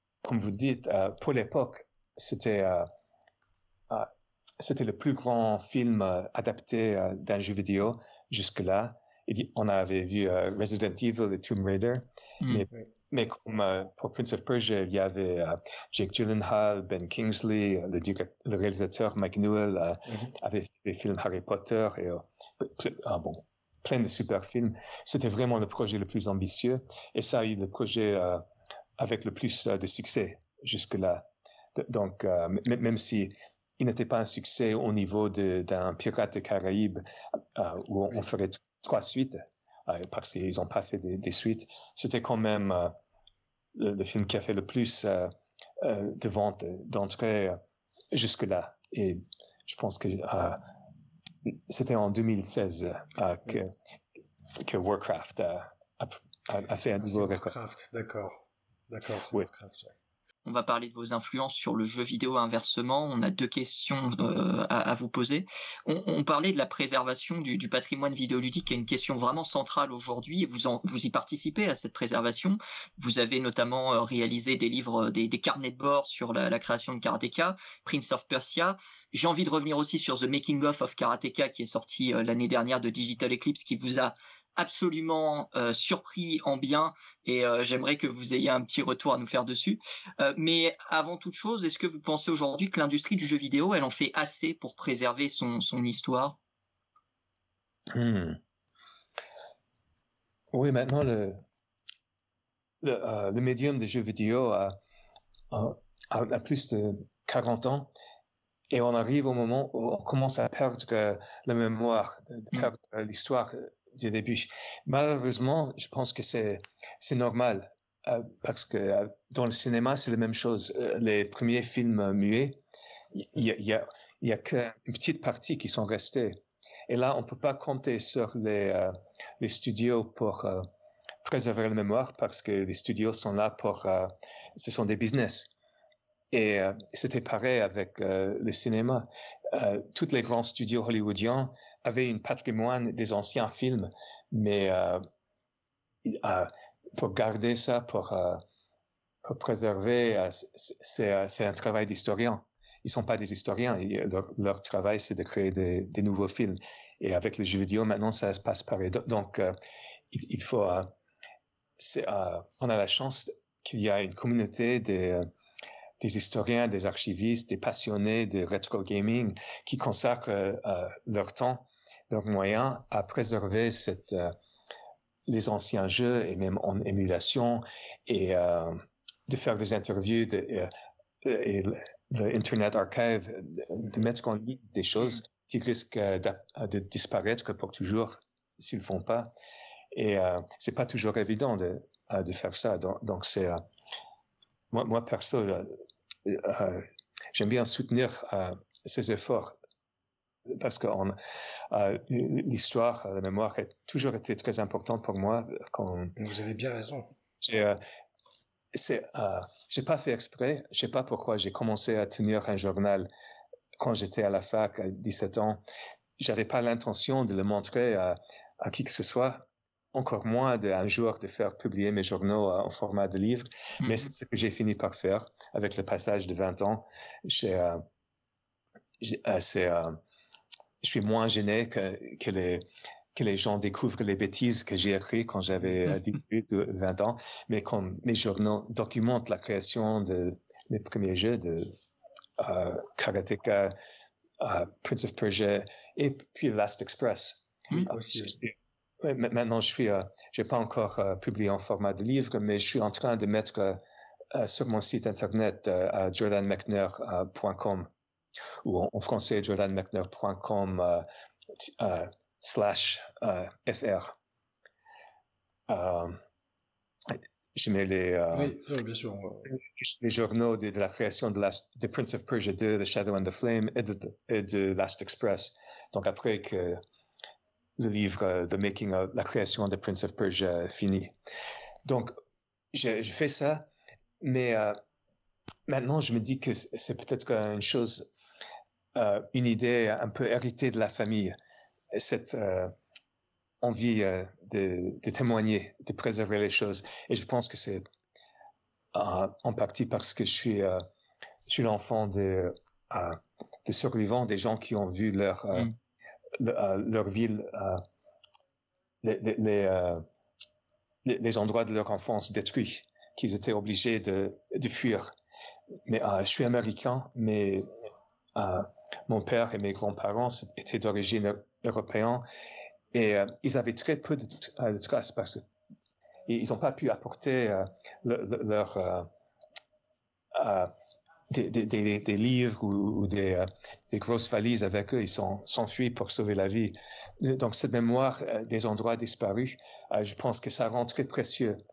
comme vous dites, euh, pour l'époque, c'était euh, euh, c'était le plus grand film adapté d'un jeu vidéo jusque-là. On avait vu Resident Evil et Tomb Raider, hmm. mais, comme pour Prince of Persia, il y avait Jake Gyllenhaal, Ben Kingsley, le, réalisateur Mike Newell mm-hmm. avait fait les films Harry Potter et ah, bon, plein de super films. C'était vraiment le projet le plus ambitieux et ça a eu le projet avec le plus euh, de succès jusque-là. Donc, euh, même si il n'était pas un succès au niveau d'un Pirate des Caraïbes euh, où on, ferait trois suites, parce qu'ils n'ont pas fait des, suites, c'était quand même le, film qui a fait le plus de ventes d'entrée jusque-là. Et je pense que c'était en 2016 que, que Warcraft a, fait un nouveau record. Warcraft, d'accord. D'accord, On va parler de vos influences sur le jeu vidéo inversement. On a deux questions euh, à, vous poser. On, parlait de la préservation du, patrimoine vidéoludique, qui est une question vraiment centrale aujourd'hui. Vous, y participez à cette préservation. Vous avez notamment euh, réalisé des livres, des, carnets de bord sur la, création de Karateka, Prince of Persia. J'ai envie de revenir aussi sur The Making of Karateka, qui est sorti euh, l'année dernière de Digital Eclipse, qui vous a absolument euh, surpris en bien et euh, j'aimerais que vous ayez un petit retour à nous faire dessus. Euh, mais avant toute chose, est-ce que vous pensez aujourd'hui que l'industrie du jeu vidéo, elle en fait assez pour préserver son, son histoire? Hmm. Oui, maintenant le, le, le, médium des jeux vidéo a, a, plus de 40 ans et on arrive au moment où on commence à perdre la mémoire, de hmm. perdre l'histoire du début. Malheureusement, je pense que c'est normal euh, parce que euh, dans le cinéma, c'est la même chose. Euh, les premiers films muets, il y, a qu'une petite partie qui sont restés. Et là, on peut pas compter sur les les studios pour préserver la mémoire parce que les studios sont là pour ce sont des business. Et c'était pareil avec le cinéma. tous les grands studios hollywoodiens avait un patrimoine des anciens films, mais euh, euh, pour garder ça, pour, euh, préserver, c'est un travail d'historien. Ils sont pas des historiens. Leur, travail, c'est de créer des, nouveaux films. Et avec les jeux vidéo, maintenant, ça se passe pareil. Donc, il, faut... on a la chance qu'il y a une communauté des, des historiens, des archivistes, des passionnés de rétro gaming qui consacrent leur temps, leurs moyens à préserver cette, les anciens jeux et même en émulation et de faire des interviews de, et l'Internet Archive, de mettre en ligne des choses qui risquent de disparaître pour toujours s'ils ne font pas. Et euh, c'est pas toujours évident de, euh, de faire ça. Donc, donc c'est euh, moi, moi perso, euh, euh, j'aime bien soutenir ces efforts parce que l'histoire, la mémoire a toujours été très importante pour moi. Quand Vous avez bien raison. J'ai c'est, j'ai pas fait exprès. Je sais pas pourquoi j'ai commencé à tenir un journal quand j'étais à la fac à 17 ans. J'avais pas l'intention de le montrer à, à qui que ce soit encore moins d'un jour de faire publier mes journaux euh, en format de livre, mais mm-hmm. c'est ce que j'ai fini par faire avec le passage de 20 ans. Euh, euh, je suis moins gêné que, que, les, que les gens découvrent les bêtises que j'ai écrites quand j'avais 18 ou 20 ans, mais quand mes journaux documentent la création de mes premiers jeux de Karateka, Prince of Persia et puis Last Express. Oui, aussi. Oui, maintenant, je suis, euh, j'ai pas encore euh, publié en format de livre, mais je suis en train de mettre euh, euh sur mon site internet euh, à jordanmechner.com ou en, en, français jordanmechner.com slash fr. je mets les, oui, bien sûr. les journaux de, de, la création de, la, de Prince of Persia 2, The Shadow and the Flame et de, et de Last Express. Donc après que le livre euh, The Making of la création de Prince of Persia fini. Donc, j'ai fait ça, mais euh, maintenant je me dis que c'est peut-être une chose, euh, une idée un peu héritée de la famille, cette euh, envie euh, de, de, témoigner, de préserver les choses. Et je pense que c'est en partie parce que je suis, je suis l'enfant de, de survivants, des gens qui ont vu leur mm le, leur ville, les, les, les, les, endroits de leur enfance détruits, qu'ils étaient obligés de, de fuir. Mais je suis américain, mais mon père et mes grands-parents étaient d'origine européenne et ils avaient très peu de, de traces parce qu'ils n'ont pas pu apporter le, le, leur des, des, des, livres ou, ou des, euh, grosses valises avec eux. Ils sont s'enfuient pour sauver la vie. Donc, cette mémoire euh, des endroits disparus, euh, je pense que ça rend très précieux